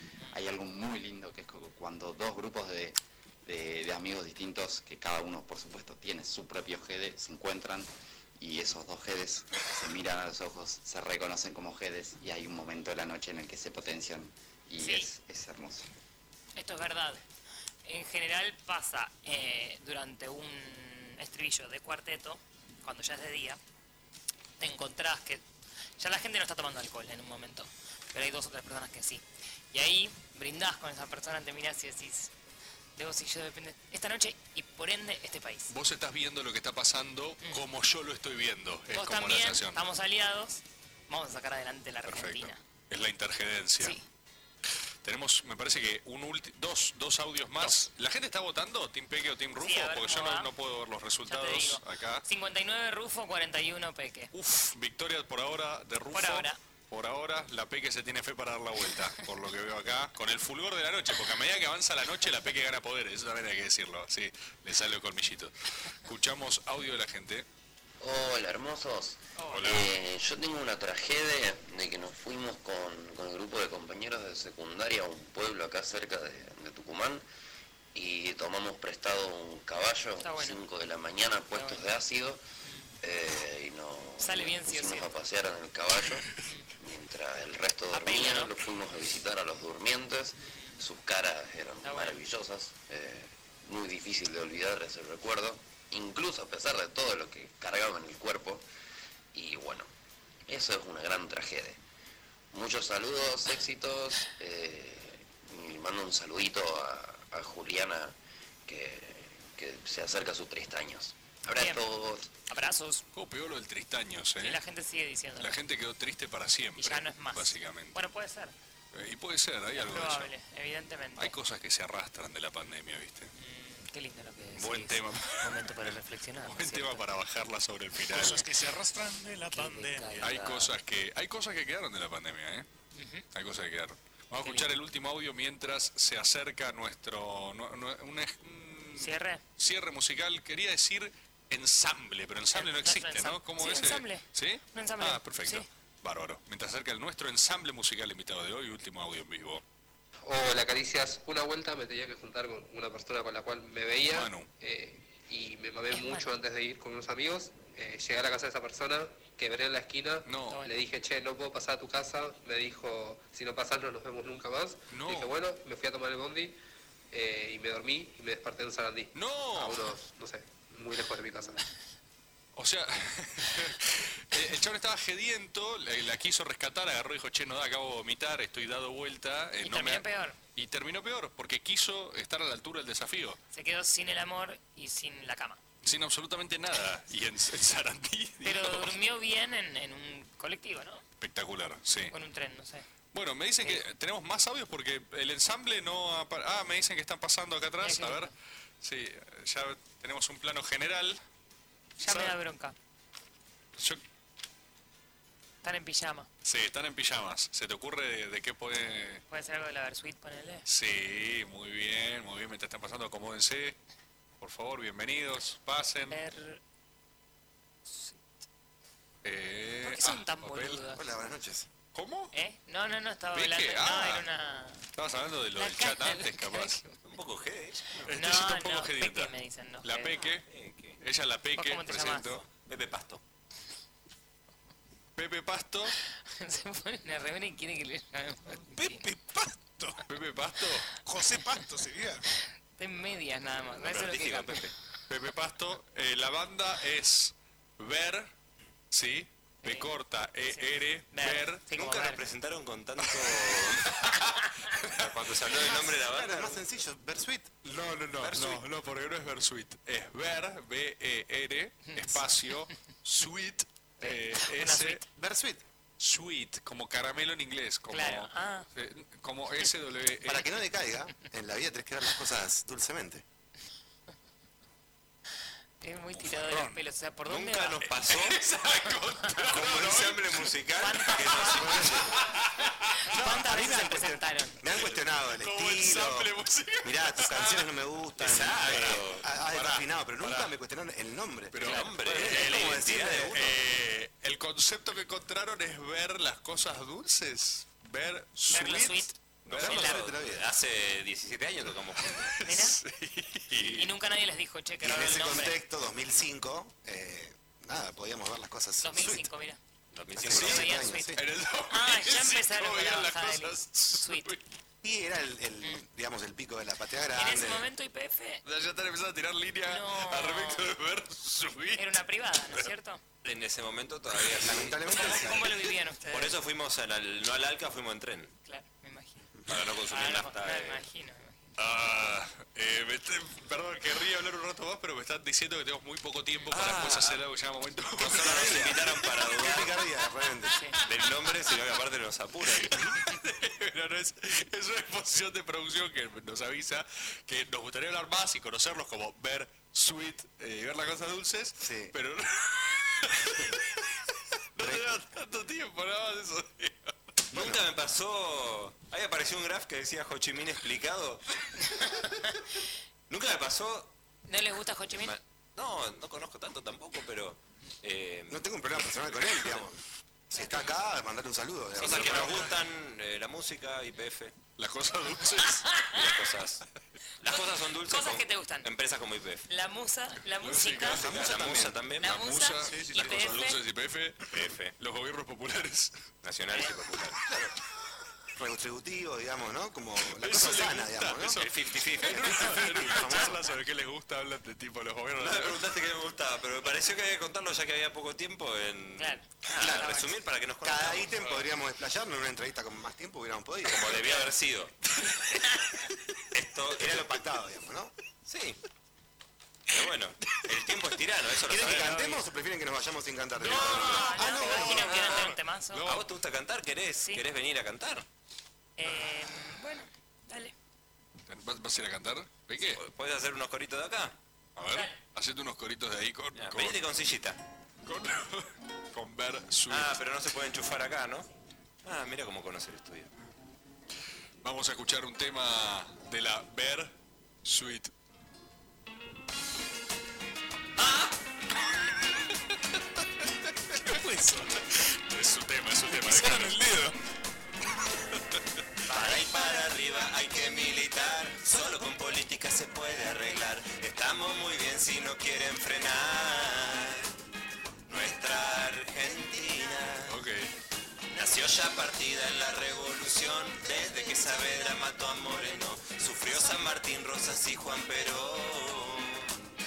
Hay algo muy lindo que es cu- cuando dos grupos de, de- de amigos distintos, que cada uno, por supuesto, tiene su propio GD, se encuentran y esos dos GDs se miran a los ojos, se reconocen como GDs y hay un momento de la noche en el que se potencian y es- es hermoso. Esto es verdad. En general pasa eh, durante un estribillo de cuarteto, cuando ya es de día, te encontrás que ya la gente no está tomando alcohol en un momento, pero hay dos o tres personas que sí. Y ahí brindás con esa persona, te mirás y decís, de vos y yo depende esta noche y por ende este país. Vos estás viendo lo que está pasando como yo lo estoy viendo. Es Mm. Vos como también, la sensación. estamos aliados, vamos a sacar adelante la Argentina. Es la intergerencia. Tenemos, me parece que un ulti- dos, dos audios más. ¿La gente está votando? ¿Team Peque o Team Rufo? a ver Porque yo cómo no, va. no puedo ver los Ya te resultados digo. acá. 59 Rufo, 41 Peque. Uf, victoria por ahora de Rufo. Por ahora. Por ahora, la Peque se tiene fe para dar la vuelta, por lo que veo acá. Con el fulgor de la noche, porque a medida que avanza la noche, la Peque gana poder. Eso también hay que decirlo. Sí, le sale el colmillito. Escuchamos audio de la gente. Hola, hermosos. Eh, yo tengo una tragedia de que nos fuimos con, con el grupo de compañeros de secundaria a un pueblo acá cerca de, de Tucumán y tomamos prestado un caballo Está a bueno. 5 de la mañana puestos de ácido eh, y nos Sale bien, sí o pusimos sí. a pasear en el caballo mientras el resto dormía, lo fuimos a visitar a los durmientes, sus caras eran maravillosas, eh, muy difícil de olvidar ese recuerdo, incluso a pesar de todo lo que cargaba en el cuerpo, y bueno, eso es una gran tragedia. Muchos saludos, éxitos, eh, y le mando un saludito a, a Juliana que, que se acerca a sus 30 años. Abrazos. Abrazos. ¿Cómo pegó lo del tristaños, eh? Y la gente sigue diciendo. La gente quedó triste para siempre. Y ya no es más. Básicamente. Bueno, puede ser. Eh, Y puede ser, hay es algo de eso. probable, evidentemente. Hay cosas que se arrastran de la pandemia, ¿viste? Qué lindo lo que decís. Buen tema. Momento para reflexionar. Buen tema para bajarla sobre el final. Cosas que se arrastran de la pandemia. Hay cosas que hay cosas que quedaron de la pandemia, ¿eh? Hay cosas que quedaron. Vamos a escuchar el último audio mientras se acerca nuestro no- no- un ej- un Cierre. cierre musical. Quería decir ensamble, pero ensamble no Nuestro existe, ¿no? ensam- sí, es? ensamble. ¿Sí? Un ensamble, Ah, perfecto. sí. Bárbaro. Mientras acerca el nuestro ensamble musical invitado de hoy, último audio en vivo. Oh, Hola, Caricias. Una vuelta me tenía que juntar con una persona con la cual me veía. eh, y me mamé mucho antes de ir con unos amigos. Eh, llegué a la casa de esa persona, quebré en la esquina. Le dije, che, no puedo pasar a tu casa. Me dijo, si no pasas no nos vemos nunca más. No. Dije, bueno, me fui a tomar el bondi eh, y me dormí y me desperté en Sarandí. No. A unos, no sé, muy lejos de mi casa. O sea, eh, el chabón estaba gediento, la, la quiso rescatar, agarró y dijo, che, no da, acabo de vomitar, estoy dado vuelta. eh, Y no me terminó ha- peor. Y terminó peor, porque quiso estar a la altura del desafío, Se quedó sin el amor y sin la cama. sin absolutamente nada. Y en, en Sarandí, Pero dijo, durmió bien en, en un colectivo, ¿no? espectacular, sí. O en un tren, no sé. Bueno, me dicen que tenemos más audios porque el ensamble no... apa- Ah, me dicen que están pasando acá atrás, a ver. Sí, ya tenemos un plano general. Ya me da bronca. Yo- Están en pijama. sí, están en pijamas. ¿Se te ocurre de, de qué puede...? Puede ser algo de la Versuit, ponele. Sí, muy bien, muy bien. Mientras están pasando, acomódense. Por favor, bienvenidos, pasen. Eh, ¿Por qué son ah, tan papel. boludos? Hola, buenas noches. ¿Cómo? ¿Eh? No, no, no, estaba ¿Viste? hablando. Oh. Ah. No, era una. Estabas hablando de lo La del chat cara, antes, la capaz. cara. Un poco G, No, un poco no, gedienta. Peque me dicen, no, La G. Peque. Ella la Peque, cómo te presento. llamás? Pepe Pasto. Pepe Pasto. Se pone una remera y quiere que le llamemos. Pepe Pasto. Pepe Pasto. José Pasto sería. Está en medias nada más. Pero Eso es lo que artístico, canta. Pepe. Pepe Pasto, eh, la banda es Ver, Eh, ¿sí? P corta, E-R, Ver. Nunca nos presentaron con tanto. Cuando se habló del nombre de la banda. Claro, más sencillo, Versuit. No, no, no, no, no, porque no es Versuit. Es Ver, B-E-R, Mm. espacio, Suite, eh, S. Versuit. Sweet, como caramelo en inglés, como, Claro, ah. eh, como E SW. Para que no decaiga, en la vida tenés que dar las cosas dulcemente. Es muy tirado de los pelos. O sea, ¿por dónde va? pasó como ensamble musical que ¿Cuántas veces se presentaron? Me han cuestionado el estilo. Mirá, tus canciones no me gustan. Exacto. Ah, ah, Pará, refinado, pero nunca pará. me cuestionaron el nombre. Pero, hombre, Bueno, es eh, la como identidad decirle, de uno. Eh, el concepto que encontraron es ver las cosas dulces. Ver sweet. lo sweet. Ver Nosotros lo sweet. Hace 17 años tocamos juntos. Y nunca nadie les dijo, che, que Y en era el ese nombre. contexto, 2005, eh, nada, podíamos ver las cosas. 2005, mira. Hace 2007 17 años, años, sí. sí. En el Ah, ya empezaron con la veían las bajada de cosas línea. Sweet. Y era el, el, digamos, el pico de la patria En grande. ese momento IPF Ya están empezando a tirar línea al respecto de ver sweet. era una privada, ¿no es cierto? En ese momento todavía. sí. ¿Cómo lo vivían ustedes? Por eso fuimos al- al- no al Alca, fuimos en tren. Claro, me imagino. Para no consumir Ah, no, nafta. no, eh. me imagino. Ah, eh, me está- perdón, querría hablar un rato más, pero me están diciendo que tenemos muy poco tiempo para después hacer algo que se llama momento. Ah. Nos invitaron para dudar del nombre, sino que aparte nos apuran. Pero no es, es una exposición de producción que nos avisa que nos gustaría hablar más y conocerlos como ver sweet eh, y ver las cosas dulces, pero no, no lleva tanto tiempo nada más eso. Nunca me pasó. Ahí apareció un graph que decía Ho Chi Minh explicado. Nunca me pasó. ¿No les gusta Ho Chi Minh? No, no conozco tanto tampoco, pero Eh, No tengo un problema personal con él, digamos. Si está acá, mandale un saludo. digamos. cosas que nos gustan, eh, la música, IPF. Las cosas dulces. las cosas. Las cosas son dulces. Cosas con que te gustan. Empresas como IPF. La musa, la música. La musa también. La musa, las cosas IPF. dulces y PF, los gobiernos populares. Nacionales y populares. Redistributivo, digamos, ¿no? Como la Eso cosa le sana, gusta, digamos, ¿no? eso. El 50-50. En una, en una charla sobre qué les gusta hablan de tipo los gobiernos. No me preguntaste qué me gustaba, pero me pareció que había que contarlo ya que había poco tiempo en. Claro. Ah, Nada, resumir para que nos conozcamos. Cada ítem podríamos desplayarlo en una entrevista con más tiempo hubiéramos podido. Como debía haber sido. Esto era lo pactado, digamos, ¿no? Sí. Pero bueno, el tiempo es tirano, eso lo ¿Quieren que sabemos. cantemos o prefieren que nos vayamos sin cantar? Ah, no, imagino que era un temazo. ¿A vos te gusta cantar? ¿Querés, ¿Querés venir a cantar? Eh, bueno, dale. ¿Vas, vas a ir a cantar? ¿Ve qué? ¿Puedes hacer unos coritos de acá? A ver, hacete unos coritos de ahí con. con Venite con sillita. Con, con ver su. Ah, pero no se puede enchufar acá, ¿no? Ah, mira cómo conoce el estudio. Vamos a escuchar un tema de la Ver Suite. Ah. ¿Qué fue eso? Es su tema, es su tema. Pisaron el dedo. Para ir para arriba hay que militar, solo con política se puede arreglar. Estamos muy bien si no quieren frenar nuestra Argentina. Nació ya partida en la revolución, desde que Saavedra mató a Moreno, sufrió San Martín, Rosas y Juan Perón.